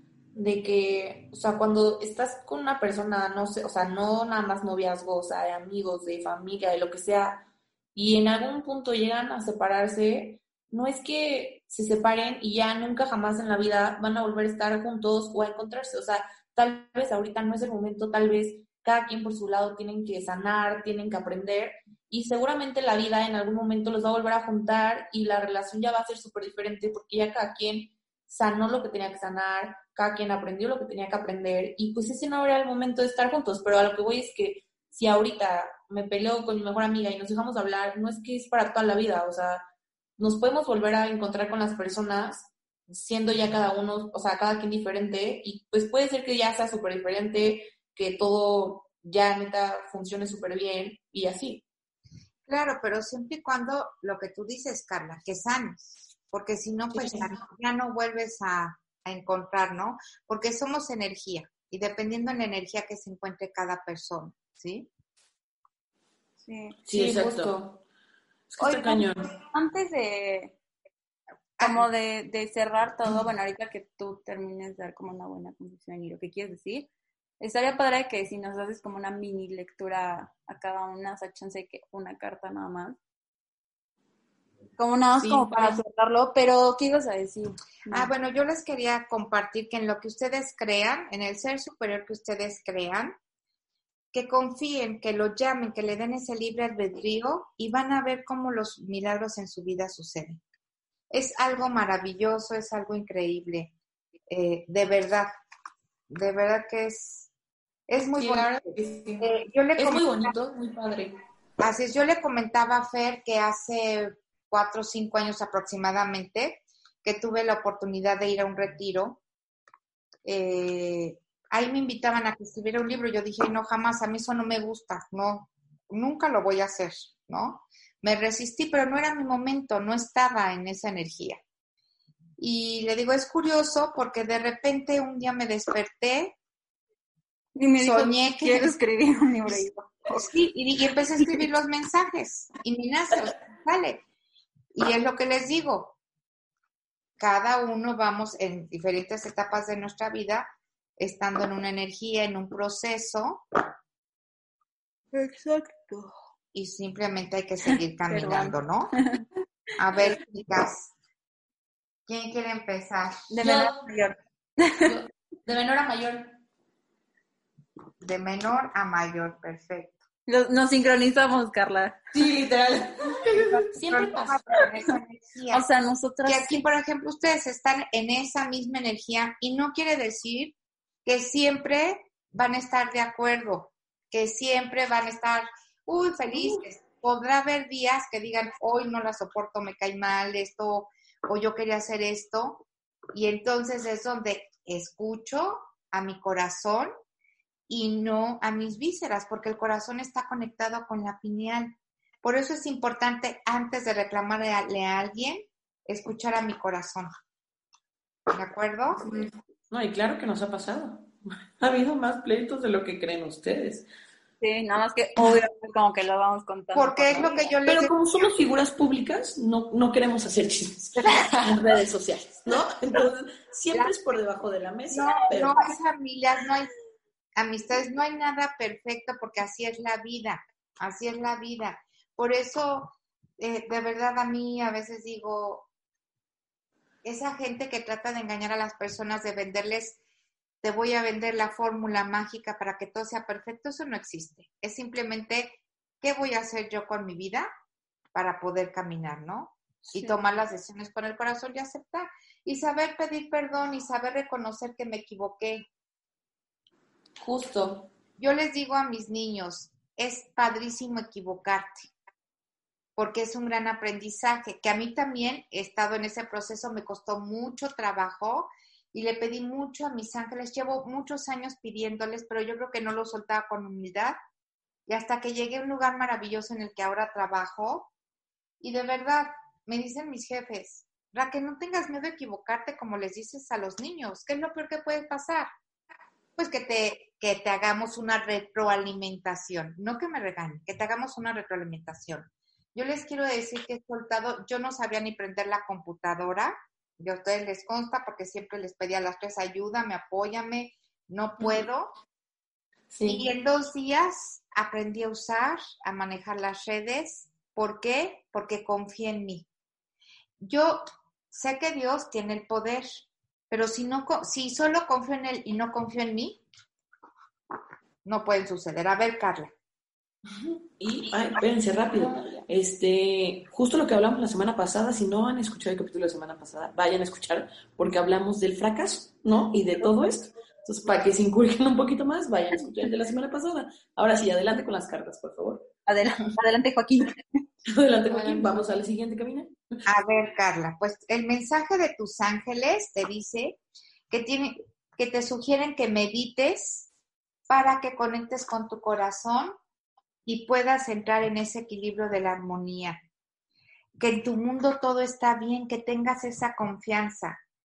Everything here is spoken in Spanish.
de que, o sea, cuando estás con una persona, no sé, o sea, no nada más noviazgo, o sea, de amigos, de familia, de lo que sea, y en algún punto llegan a separarse, no es que se separen y ya nunca jamás en la vida van a volver a estar juntos o a encontrarse, o sea, tal vez ahorita no es el momento, tal vez cada quien por su lado tienen que sanar, tienen que aprender y seguramente la vida en algún momento los va a volver a juntar y la relación ya va a ser súper diferente porque ya cada quien sanó lo que tenía que sanar, cada quien aprendió lo que tenía que aprender. Y pues ese no era el momento de estar juntos, pero a lo que voy es que si ahorita me peleo con mi mejor amiga y nos dejamos de hablar, no es que es para toda la vida, o sea, nos podemos volver a encontrar con las personas siendo ya cada uno, o sea, cada quien diferente. Y pues puede ser que ya sea súper diferente, que todo ya neta funcione súper bien y así. Claro, pero siempre y cuando lo que tú dices, Carla, que sanes, porque si no, pues ya no vuelves a, encontrar, ¿no? Porque somos energía y dependiendo de la energía que se encuentre cada persona, ¿sí? Sí, sí, exacto. cañón. Antes de, como de, de, cerrar todo, bueno, ahorita que tú termines de dar como una buena conclusión y lo que quieres decir, estaría padre que si nos haces como una mini lectura a cada una, o sea, chance que una carta nada más, como nada más como para cerrarlo, pero ¿qué ibas a decir? Ah, bueno, yo les quería compartir que en lo que ustedes crean, en el ser superior que ustedes crean, que confíen, que lo llamen, que le den ese libre albedrío y van a ver cómo los milagros en su vida suceden. Es algo maravilloso, es algo increíble, eh, de verdad, de verdad que es, es muy bonito. Eh, yo le es muy bonito, muy padre. Así es, yo le comentaba a Fer que hace cuatro o cinco años aproximadamente, que tuve la oportunidad de ir a un retiro. Eh, ahí me invitaban a que escribiera un libro. Yo dije, no, jamás, a mí eso no me gusta, no, nunca lo voy a hacer, ¿no? Me resistí, pero no era mi momento, no estaba en esa energía. Y le digo, es curioso porque de repente un día me desperté y me soñé que quiero escribir un libro. Sí, y, y, empecé a escribir los mensajes y me nace, vale. Y es lo que les digo, cada uno vamos en diferentes etapas de nuestra vida, estando en una energía, en un proceso. Exacto. Y simplemente hay que seguir caminando, ¿no? A ver, chicas, ¿quién quiere empezar? De menor a mayor. de menor a mayor. De menor a mayor, perfecto. Nos, sincronizamos, Carla. Sí, literal. Siempre pasa. O sea, nosotros. Y aquí, por ejemplo, ustedes están en esa misma energía y no quiere decir que siempre van a estar de acuerdo, que siempre van a estar, uy, felices. Podrá haber días que digan, hoy no la soporto, me cae mal esto, o yo quería hacer esto. Y entonces es donde escucho a mi corazón y no a mis vísceras, porque el corazón está conectado con la pineal. Por eso es importante, antes de reclamarle a, alguien, escuchar a mi corazón. ¿De acuerdo? No, y claro que nos ha pasado. Ha habido más pleitos de lo que creen ustedes. Sí, nada más que obviamente como que lo vamos contando. Porque es lo que yo les Pero como somos figuras públicas, no, no queremos hacer chismes en redes sociales, ¿no? Entonces, siempre es por debajo de la mesa. No, no hay familias, no hay amistades, no hay nada perfecto porque así es la vida, así es la vida. Por eso, eh, de verdad a mí a veces digo, esa gente que trata de engañar a las personas, de venderles, te voy a vender la fórmula mágica para que todo sea perfecto, eso no existe. Es simplemente, ¿qué voy a hacer yo con mi vida para poder caminar, no? Y tomar las decisiones con el corazón y aceptar. Y saber pedir perdón y saber reconocer que me equivoqué, Justo. Yo les digo a mis niños, es padrísimo equivocarte, porque es un gran aprendizaje, que a mí también he estado en ese proceso, me costó mucho trabajo y le pedí mucho a mis ángeles, llevo muchos años pidiéndoles, pero yo creo que no lo soltaba con humildad. Y hasta que llegué a un lugar maravilloso en el que ahora trabajo, y de verdad, me dicen mis jefes, que no tengas miedo de equivocarte como les dices a los niños. ¿Qué es lo peor que puede pasar? Pues que te, que te hagamos una retroalimentación, no que me regañen, que te hagamos una retroalimentación. Yo les quiero decir que he soltado, yo no sabía ni prender la computadora, y a ustedes les consta porque siempre les pedía a las tres, ayúdame, apóyame, no puedo. Y en dos días aprendí a usar, a manejar las redes. ¿Por qué? Porque confío en mí. Yo sé que Dios tiene el poder, pero si, no, si solo confío en Él y no confío en mí, no pueden suceder. A ver, Carla. Y, ay, espérense rápido. Este, justo lo que hablamos la semana pasada, si no han escuchado el capítulo de la semana pasada, vayan a escuchar, porque hablamos del fracaso, ¿no? Y de todo esto. Entonces, para que se inculquen un poquito más, vayan a escuchar el de la semana pasada. Ahora sí, adelante con las cartas, por favor. Adelante, adelante Joaquín. adelante, Joaquín. Vamos al siguiente camino. A ver, Carla, pues el mensaje de tus ángeles te dice que, tiene, que te sugieren que medites para que conectes con tu corazón y puedas entrar en ese equilibrio de la armonía. Que en tu mundo todo está bien, que tengas esa confianza.